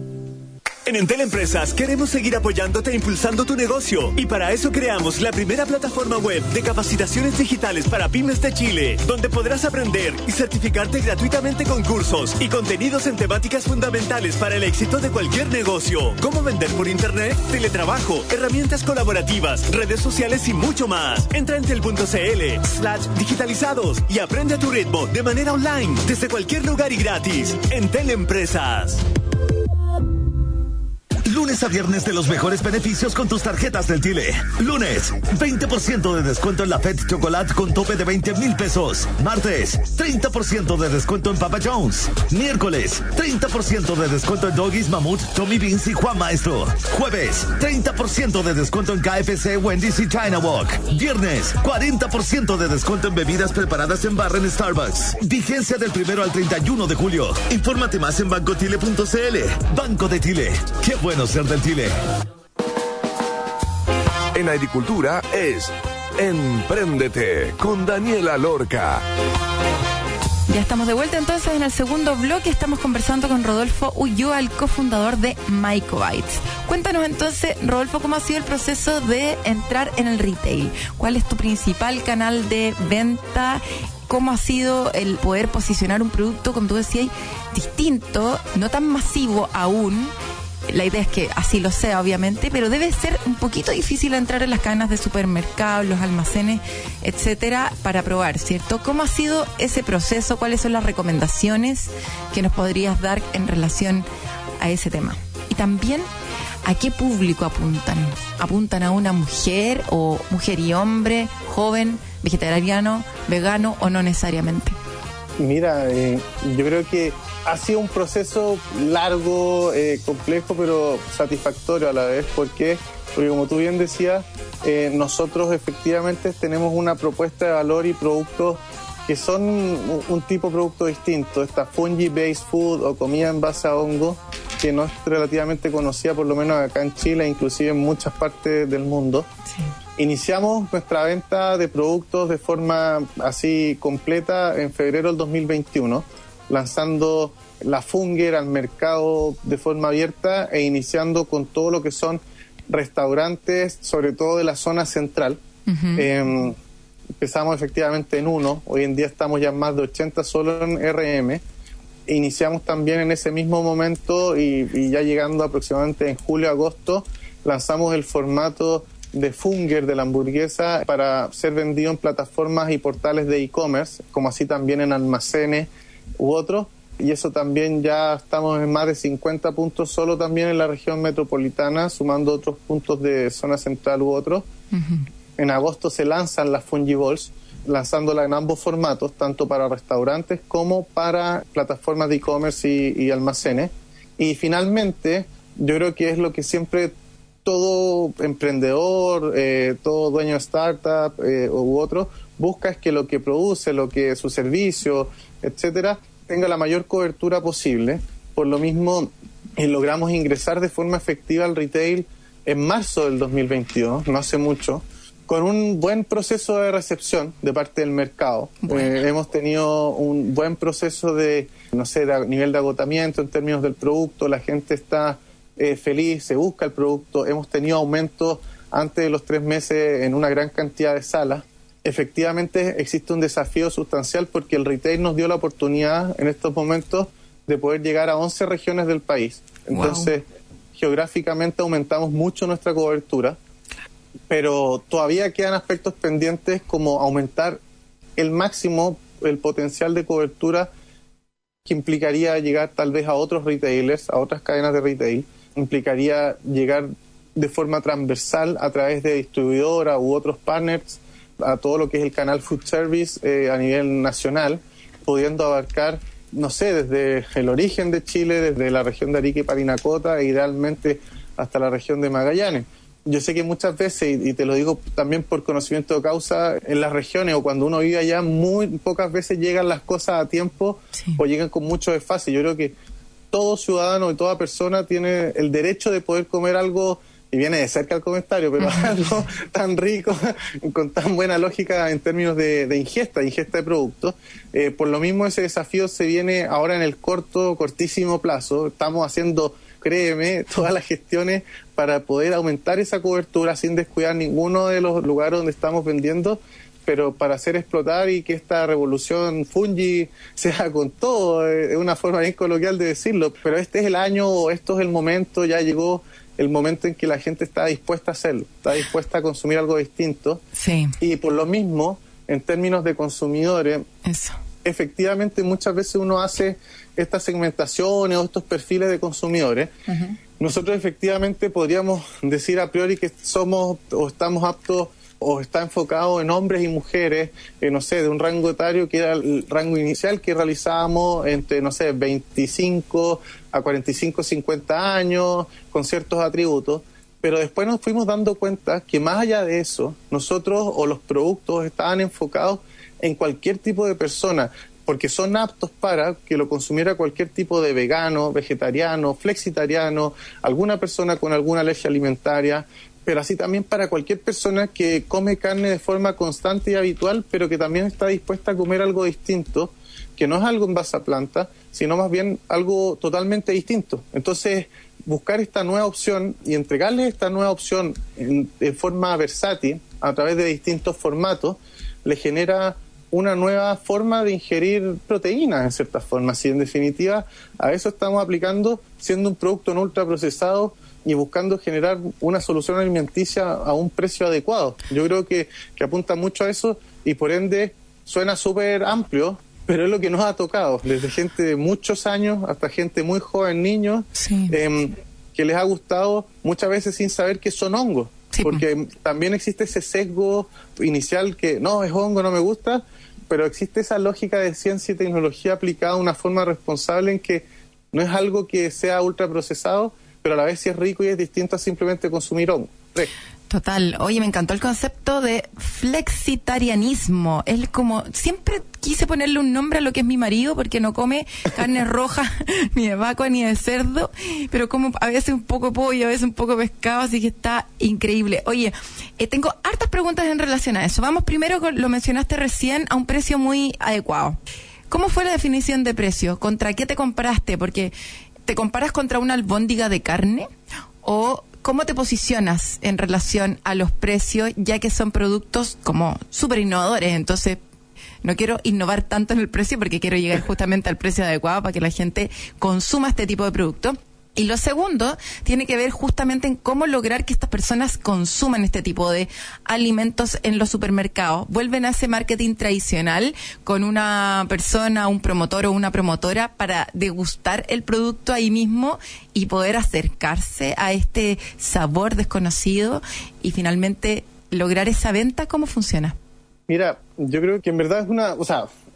En Entel Empresas queremos seguir apoyándote e impulsando tu negocio. Y para eso creamos la primera plataforma web de capacitaciones digitales para pymes de Chile, donde podrás aprender y certificarte gratuitamente con cursos y contenidos en temáticas fundamentales para el éxito de cualquier negocio. Cómo vender por internet, teletrabajo, herramientas colaborativas, redes sociales y mucho más. Entra en entel.cl slash digitalizados y aprende a tu ritmo de manera online desde cualquier lugar y gratis. Entel Empresas. Lunes a viernes de los mejores beneficios con tus tarjetas del Chile. Lunes, 20% de descuento en la Fed Chocolate con tope de 20 mil pesos. Martes, 30% de descuento en Papa Jones. Miércoles, 30% de descuento en Doggies, Mamut, Tommy Beans y Juan Maestro. Jueves, 30% de descuento en KFC, Wendy's y China Walk. Viernes, 40% de descuento en bebidas preparadas en barra en Starbucks. Vigencia del primero al 31 de julio. Infórmate más en bancotile.cl. Banco de Chile. Qué bueno ser del Chile. En agricultura es Empréndete con Daniela Lorca. Ya estamos de vuelta entonces en el segundo bloque. Estamos conversando con Rodolfo Ulloa, el cofundador de Mycobytes. Cuéntanos entonces, Rodolfo, cómo ha sido el proceso de entrar en el retail. ¿Cuál es tu principal canal de venta? ¿Cómo ha sido el poder posicionar un producto, como tú decías, distinto, no tan masivo aún? La idea es que así lo sea, obviamente, pero debe ser un poquito difícil entrar en las cadenas de supermercados, los almacenes, etcétera, para probar, ¿cierto? ¿Cómo ha sido ese proceso? ¿Cuáles son las recomendaciones que nos podrías dar en relación a ese tema? Y también, ¿a qué público apuntan? ¿Apuntan a una mujer o mujer y hombre, joven, vegetariano, vegano o no necesariamente? Mira, eh, yo creo que ha sido un proceso largo, eh, complejo, pero satisfactorio a la vez. ¿Por qué? Porque como tú bien decías, eh, nosotros efectivamente tenemos una propuesta de valor y productos que son un, tipo de producto distinto, esta fungi based food o comida en base a hongo, que no es relativamente conocida por lo menos acá en Chile, inclusive en muchas partes del mundo. Iniciamos nuestra venta de productos de forma así completa en febrero del 2021, lanzando la Funger al mercado de forma abierta e iniciando con todo lo que son restaurantes, sobre todo de la zona central. Empezamos efectivamente en uno, hoy en día estamos ya en más de 80 solo en RM. Iniciamos también en ese mismo momento y, ya llegando aproximadamente en julio-agosto, lanzamos el formato de Funger de la hamburguesa para ser vendido en plataformas y portales de e-commerce, como así también en almacenes u otros. Y eso también ya estamos en más de 50 puntos solo también en la región metropolitana, sumando otros puntos de zona central u otros. En agosto se lanzan las Fungibles, lanzándola en ambos formatos, tanto para restaurantes como para plataformas de e-commerce y, almacenes. Y finalmente, yo creo que es lo que siempre todo emprendedor, eh, todo dueño de startup eh, u otro busca es que lo que produce, lo que su servicio, etcétera, tenga la mayor cobertura posible. Por lo mismo, eh, logramos ingresar de forma efectiva al retail en marzo del 2022, no hace mucho con un buen proceso de recepción de parte del mercado. Eh, hemos tenido un buen proceso de, no sé, de nivel de agotamiento en términos del producto, la gente está eh, feliz, se busca el producto, hemos tenido aumentos antes de los tres meses en una gran cantidad de salas. Efectivamente existe un desafío sustancial porque el retail nos dio la oportunidad en estos momentos de poder llegar a 11 regiones del país. Entonces, geográficamente aumentamos mucho nuestra cobertura pero todavía quedan aspectos pendientes como aumentar el máximo el potencial de cobertura que implicaría llegar tal vez a otros retailers, a otras cadenas de retail, implicaría llegar de forma transversal a través de distribuidora u otros partners a todo lo que es el canal Food Service eh, a nivel nacional, pudiendo abarcar, no sé, desde el origen de Chile, desde la región de Arica y Parinacota, e idealmente hasta la región de Magallanes yo sé que muchas veces, y te lo digo también por conocimiento de causa, en las regiones o cuando uno vive allá, muy pocas veces llegan las cosas a tiempo o llegan con mucho desfase. Yo creo que todo ciudadano y toda persona tiene el derecho de poder comer algo, y viene de cerca el comentario, pero algo tan rico, con tan buena lógica en términos de, ingesta, ingesta de productos. Eh, por lo mismo ese desafío se viene ahora en el corto, cortísimo plazo. Estamos haciendo créeme, todas las gestiones para poder aumentar esa cobertura sin descuidar ninguno de los lugares donde estamos vendiendo, pero para hacer explotar y que esta revolución fungi sea con todo, es una forma bien coloquial de decirlo, pero este es el año, esto es el momento, ya llegó el momento en que la gente está dispuesta a hacerlo, está dispuesta a consumir algo distinto. Sí. Y por lo mismo, en términos de consumidores, efectivamente muchas veces uno hace estas segmentaciones o estos perfiles de consumidores, nosotros efectivamente podríamos decir a priori que somos o estamos aptos o está enfocado en hombres y mujeres, eh, no sé, de un rango etario que era el rango inicial que realizábamos entre, no sé, 25 a 45, 50 años, con ciertos atributos. Pero después nos fuimos dando cuenta que más allá de eso, nosotros o los productos estaban enfocados en cualquier tipo de persona, porque son aptos para que lo consumiera cualquier tipo de vegano, vegetariano, flexitariano, alguna persona con alguna alergia alimentaria, pero así también para cualquier persona que come carne de forma constante y habitual, pero que también está dispuesta a comer algo distinto, que no es algo en base a planta, sino más bien algo totalmente distinto. Entonces, buscar esta nueva opción y entregarles esta nueva opción en, en forma versátil, a través de distintos formatos, le genera una nueva forma de ingerir proteínas en ciertas formas. Y en definitiva, a eso estamos aplicando, siendo un producto no ultraprocesado y buscando generar una solución alimenticia a un precio adecuado. Yo creo que, que apunta mucho a eso y por ende suena súper amplio, pero es lo que nos ha tocado, desde gente de muchos años hasta gente muy joven, niños, em, que les ha gustado muchas veces sin saber que son hongos. porque también existe ese sesgo inicial que no, es hongo, no me gusta, pero existe esa lógica de ciencia y tecnología aplicada de una forma responsable en que no es algo que sea ultraprocesado, pero a la vez sí es rico y es distinto a simplemente consumir hongo. Total. Oye, me encantó el concepto de flexitarianismo. Es como, siempre quise ponerle un nombre a lo que es mi marido porque no come carne roja ni de vacua ni de cerdo, pero como a veces un poco pollo, a veces un poco pescado, así que está increíble. Oye, eh, tengo hartas preguntas en relación a eso. Vamos primero con, lo mencionaste recién, a un precio muy adecuado. ¿Cómo fue la definición de precio? ¿Contra qué te comparaste? Porque te comparas contra una albóndiga de carne o ¿Cómo te posicionas en relación a los precios, ya que son productos como súper innovadores? Entonces, no quiero innovar tanto en el precio porque quiero llegar justamente al precio adecuado para que la gente consuma este tipo de producto. Y lo segundo tiene que ver justamente en cómo lograr que estas personas consuman este tipo de alimentos en los supermercados. Vuelven a ese marketing tradicional con una persona, un promotor o una promotora para degustar el producto ahí mismo y poder acercarse a este sabor desconocido y finalmente lograr esa venta. ¿Cómo funciona? Mira, yo creo que en verdad es una, o sea,